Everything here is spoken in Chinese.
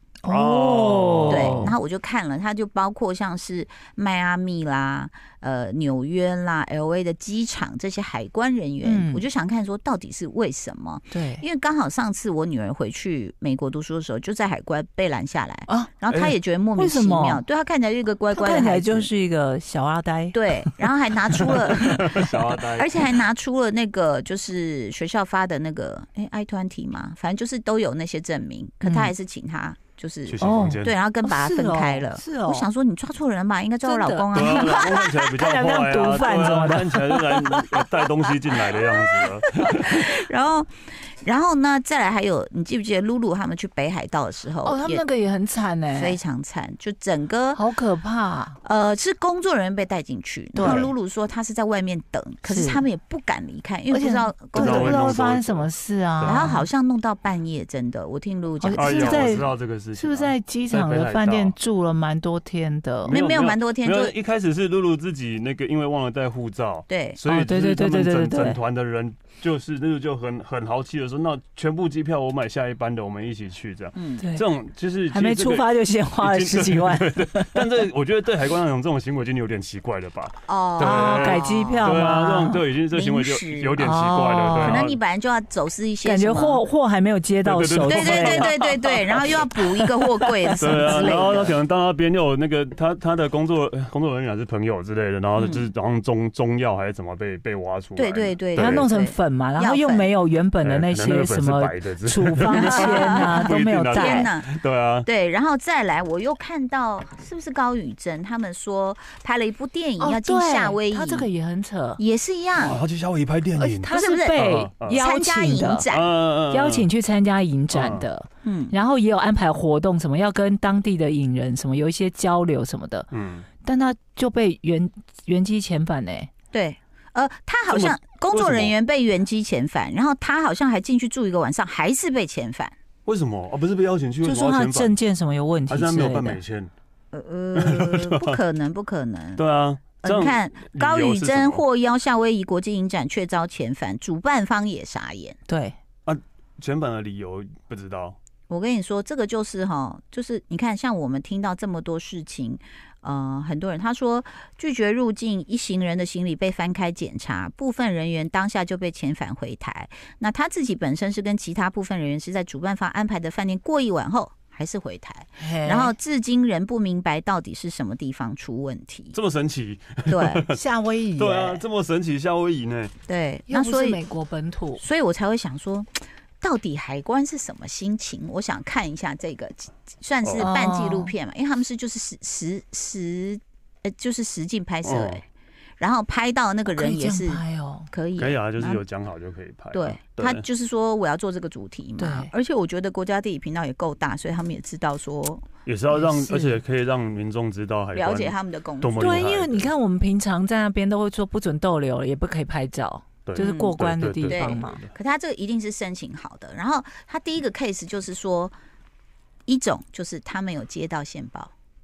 嗯哦对，然后我就看了，它就包括像是迈阿密啦、呃纽约啦、L A 的机场这些海关人员，嗯我就想看说到底是为什么？对因为刚好上次我女儿回去美国读书的时候，就在海关被拦下来，啊，然后她哎也觉得莫名为什其么妙，对她看起来就一个哦乖他乖的孩看子，起来就是一个小阿呆，对，然后还拿出了，小阿呆，而且还拿出了那个就是学校发的那个哎 I 团体嘛，反正就是都有那些证明，可她嗯还是请他就是去洗房间，对，啊然后跟哦把他分开了。是哦，是哦我想说你抓错人吧，应该抓我老公对啊。啊，老公看起来比较坏 看啊，起来像毒贩对啊什么的看起来就来带东西进来的样子 啊了，然后，然后呢，再来还有，你记不记得露露他们去北海道的时候，哦，他们那也个也很惨哎、非常惨，就整个好可怕，呃是工作人员被带进去，然后对露露说她是在外面等，可是是他们也不敢离开，因为不而且知道真工的作不不人知员。道会发生什么事啊。然后好像弄到半夜，真的，我听露露讲好，哎像呀，是在我知道这个事情啊，是不是在机场的饭店住了蛮多天的？没有没有没有蛮多天没就有，一开始是露露自己那个，因为忘了带护照，对所以哦对就是对他们对对对整对对整团的人就是那个就很很豪气的说，那全部机票我买下一班的，我们一起去这样。嗯，对这，种就是还没其实这出个，发就先花了已经十几万， 但这我觉得对海关那种这种行为已经有点奇怪了吧？对哦哦，改机票对啊，这嘛种，对已经这行为就临时有点奇怪了，哦对啊。可能你本来就要走私一些感什觉么货货还没有接到手，对对对对对对，然后又要补一个货柜什对么啊，之类然后他可的。能到那边又有那个他他的工作工作人员还是朋友之类的，然后嗯就是好像中中药还是怎么被被挖出来对的，对对，然后对弄成粉嘛，然后又没有原本的那哎可能些个什粉是么白的之类的 处方签 啊不都一定啊没天有带，哪， 对啊，对，然后再来，我又看到是不是高宇珍他们说拍了一部电影要进夏威夷，哦他这个也很扯，也是一哦样，他去夏威夷拍电而且影，他不是是不是被嗯嗯嗯邀参加请影的。展，嗯邀请去参加影展的，嗯，然后也有安排活动，什么要跟当地的影人什么有一些交流什么的，嗯，但他就被原原机遣返呢、对。呃，他好像工作人员被原机遣返，然后他好像还进去住一个晚上，还是被遣返。为什么啊？不是被邀请去，就为什说么他要的遣返证件什么有问题还之是他没有类办美的。签？呃 呃，不可能，不可能。对啊，这呃、样你看，理高由宇是什珍么获邀夏威夷国际影展却遭遣返，主办方也傻眼。对，全版的理由不知道，我跟你说，这个就是哈，就是你看，像我们听到这么多事情，呃，很多人他说拒绝入境，一行人的行李被翻开检查，部分人员当下就被遣返回台。那他自己本身是跟其他部分人员是在主办方安排的饭店过一晚后，还是回台，然哎然后至今仍不明白到底是什么地方出问题。这么神奇，对夏威夷、对啊，，这么神奇，夏威夷呢？对，又那不所是以美国本土，所以我才会想说，到底海关是什么心情？我想看一下这个，算是哦半纪录片嘛，因为他们是就是实实实，呃，就是实境拍摄、哦哎、然后拍到那个可人以也这是样拍哦。可以。可以啊，就是然后有讲好就可以拍啊。对他对就是说我要做这个主题嘛对，而且我觉得国家地理频道也够大，所以他们也知道说也是要让也，是而且可以让民众知道海关了解他们的工多作，么厉害对，因为你看我们平常在那边都会说不准逗留，也不可以拍照，对就是过关的地对对方嘛对。可他这个一定是申请好的。然后他第一个 case 就是说，一种就是他们有接到线报，